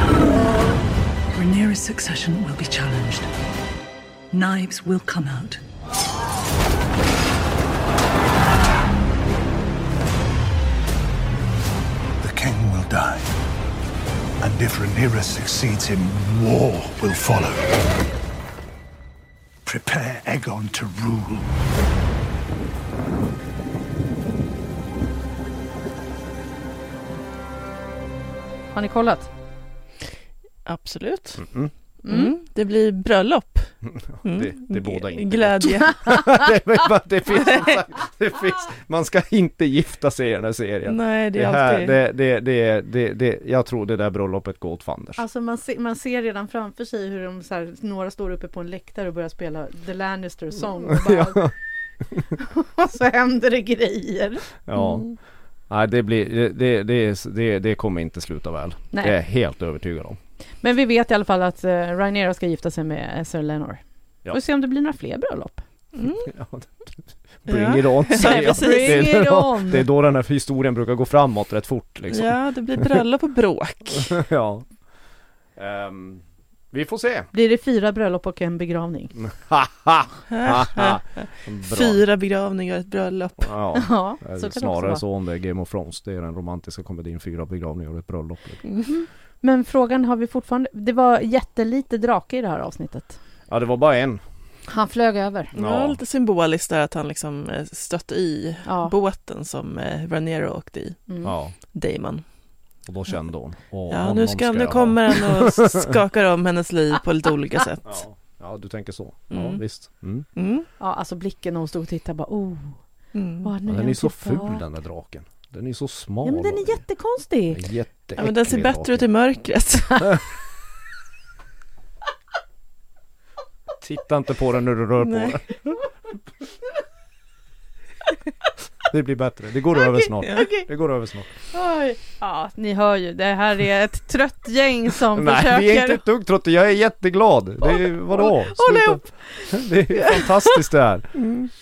Rhaenyra's succession will be challenged. Knives will come out. If Rhaenyra succeeds him, war will follow. Prepare Aegon to rule. Har ni kollat? Absolut. Mm. Mm. Det blir bröllop. Mm. Det, det båda inte. Glädje. det, det, finns, det finns, man ska inte gifta sig i den här serien. Nej, det Det är här, alltid... det, det, det, det, det, jag tror det där bröllopet går åt fanders. Alltså man, se, man ser redan framför sig hur de så här, några står uppe på en läktare och börjar spela The Lannister Song. Och, bara, ja, och så händer det grejer. ja. Mm. Nej det blir, det, det, det, det, det kommer inte sluta väl. Nej. Det är jag helt övertygad om. Men vi vet i alla fall att uh, Rhaenyra ska gifta sig med eh, Sir Lenor. Ja. Får se om det blir några fler bröllop. Mm. Ja, Bring it on säger jag. precis. Det är, Bring it då, on. det är då den här historien brukar gå framåt rätt fort liksom. Ja, det blir bröllop och bråk. ja. Ehm, Vi får se. Blir det fyra bröllop och en begravning? Ha, ha, ha, ha. Bra. Fyra begravningar och ett bröllop. Ja, Ja, är så kan det också snarare vara. så om det är Game of Thrones. Det är den romantiska komedin Fyra begravningar och ett bröllop. Mhm. Men frågan har vi fortfarande... Det var jättelite drake i det här avsnittet. Ja, det var bara en. Han flög över. Det var lite symboliskt där att han liksom eh, stötte i Ja. båten som eh, Raniero åkte i, Mm. Ja, Damon. och då kände hon. Åh, Ja, nu, ska, nu jag kommer ha. han och skakar om hennes liv på lite olika sätt. Ja, ja, du tänker så. Ja, Mm. visst. Mm. Mm. Ja, alltså blicken när hon stod och tittade bara oh, Mm. vad nu Ja, är den är så ful den där draken. Den är så smal. Ja men den är jättekonstig. Jätteäcklig Ja, men den ser bättre ut i mörkret. Titta inte på den när du rör Nej. på den. Det blir bättre. Det går över snart. Okej. Det går över snart. Oj. Ja, ni hör ju, det här är ett trött gäng som Nej, försöker... vi är inte ett dugg trötta. Jag är jätteglad. Det är, vadå? Håll ihop! Det är fantastiskt det här. Mm.